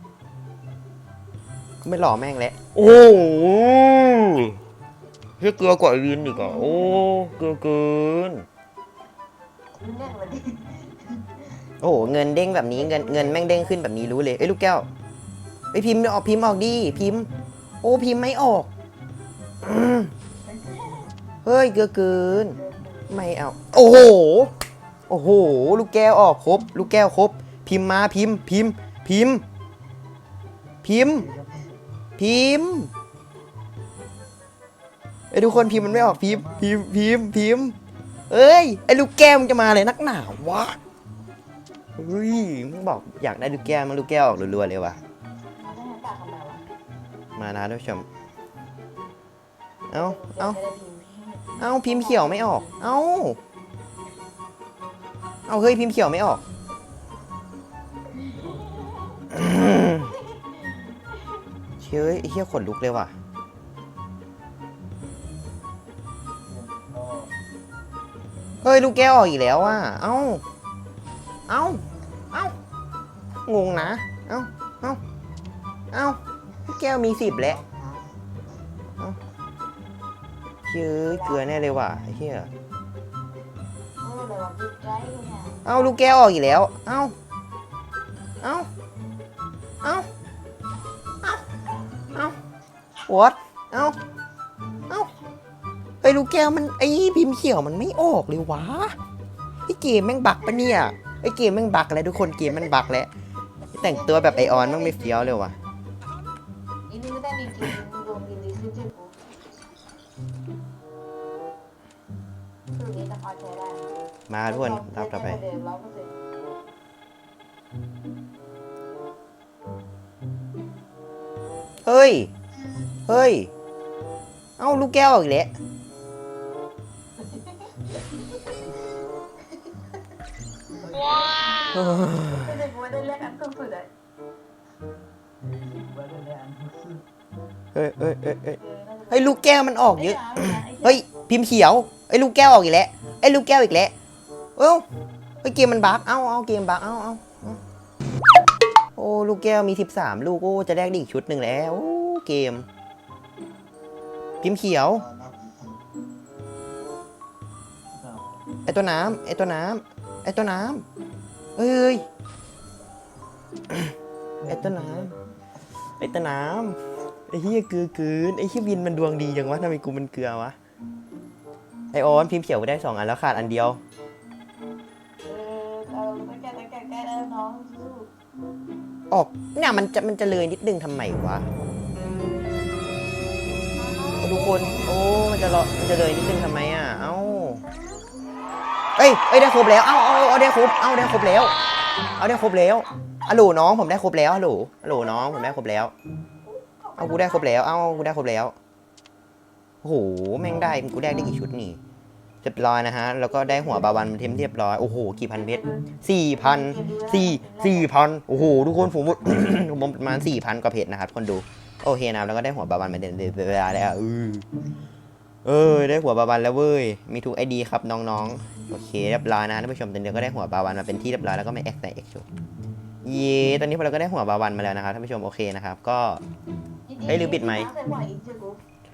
ไม่หล่อแม่งแล้วโอ้โหเฮ้ยเกลือกว่าวินอีกอะโอ้เกลือเกินมันเนี่ยมันดิโอ้โหเงินเด้งแบบนี้เงินเงินแม่งเด้งขึ้นแบบนี้รู้เลยเอ้ยลูกแก้วไอ้ยพิมพ์ออกพิมพ์ออกดิพิมพ์ โอ้พิมพ์ไม่ออกอืมเฮ้ยเกลือเกิน ไม่เอา โอ้โห โอ้โห ลูกแก้วออกครบ ลูกแก้วครบ พิมพ์มาพิมพ์พิมพ์พิมพ์พิมพ์พิมพ์ไอ้ยทุกคนพิมพ์มันไม่ออกพิมพ์พิมพ์พิมพ์พิมพ์เอ้ยไอ้ลูกแก้วมันจะมาเลยนักหนาวะเฮ้ยมึงบอกอยากได้ลูกแก้วมันลูกแก้วออกรัวๆเลยว่ะมันต้องปากทำไมวะมานะท่านผู้ชมเอ้าเอ้าดี๋ยวจะได้พิมพ์ให้เอ้าพิมพ์เขียวไม่ออก เอ้า เอาเฮ้ยพิมพ์เขียวไม่ออก เชื่อไอ้เหี้ยขนลุกเลยว่ะ เฮ้ย ลูกแก้วออกอีกแล้วอะ เอ้า เอ้า เอ้า งงนะ เอ้า เอ้า เอ้า ลูกแก้วมีสิบแล้วเชื่อเกลือแน่เลยว่ะไอ้เหี้ยเอา้า ลูกแก้วออกอีกแล้ว เอาเอาเอาเอาเอา วอตเอ้า เอ้าไอ้ลูกแก้วมันไอ้พิมพ์เขียวมันไม่ออกเลยวะไอ้เกมแม่งบักปะเนี่ยไอ้เกมแม่งบักแล้วทุกคนเกมมันบักแล้วแต่งตัวแบบไอออนแม่งไม่เฟี้ยวเลยวะมาทุกคนรับต่อไปเฮ้ย เฮ้ย เอ้าลูกแก้วอีกแล้วไม่ได้กูไม่ได้เลือกอันสูงสุดเลยว่าจะได้อันทุกซึ่งเฮ้ยเฮ้ยเฮ้ยเฮ้ยเออน่าจะเฮ้ยลูกแก้วมันออกเยอะ เฮ้ยเฮ้ยพิมพ์เขียวไอ้ยลูกแก้วออกอีกแล้วไอ้ยลูกแก้วอีกแล้วเอ้าเฮ้ยเกมมันบั๊กเอ้าเอ้าเกมบั๊กเอ้าเอ้าเอ้าโอ้ลูกแก้วมี 13 ลูกโอ้จะแลกได้อีกชุดหนึ่งแล้วโอ้เกม พิมพ์เขียวก็ไอตัวน้ำไอตัวน้ำไอตัวน้ำเอ้ยไอตัวน้ำไอตัวน้ำไอเฮียเกลือเกินไอเฮียวินมันดวงดีจังวะทำไมกูมันเกลือวะไอออนพิมพ์เขียวไปได้สองอันแล้วขาดอันเดียวเออเอาตะแกรงตะแกรงแก้ได้น้องสู้ออกเนี่ยมันจะมันจะเลยนิดนึงทำไมวะ ทุกคน โอ้มันจะรอมันจะเลยนิดนึงทำไมอะ เอ้าเอ้ยเอ้ยได้ครบแล้ว เอ้าเอาเอาได้ครบ เอ้าได้ครบแล้ว เอาได้ครบแล้วอะโหลน้องผมได้ครบแล้วอะโหลอะโหลน้องผมได้ครบแล้ว เอากูได้ครบแล้ว เอ้ากูได้ครบแล้ว โอ้โหแม่งได้กูได้ได้กี่ชุดนี่เรียบร้อยนะฮะ แล้วก็ได้หัวบาวันเทมเรียบร้อย โอ้โห กี่พันเพชรสี่พันสี่สี่พันโอ้โห ทุกคนผมผมประมาณสี่พันกว่าเพจนะครับ คนดู โอเคนะครับแล้วก็ได้หัวบาบันมาเดินเวลาแล้วเออเออได้หัวบาบันแล้วเว้ยมีทุกไอดีครับน้องๆโอเคเรียบร้อยนะท่านผู้ชมตอนนี้ก็ได้หัวบาบันมาเป็นที่เรียบร้อยแล้วก็ไม่แอคแต่เอ็กซ์เย้ตอนนี้พวกเราก็ได้หัวบาบันมาแล้วนะครับท่านผู้ชมโอเคนะครับก็เฮ้ยลืมปิดไหัวอีกเจ้ากู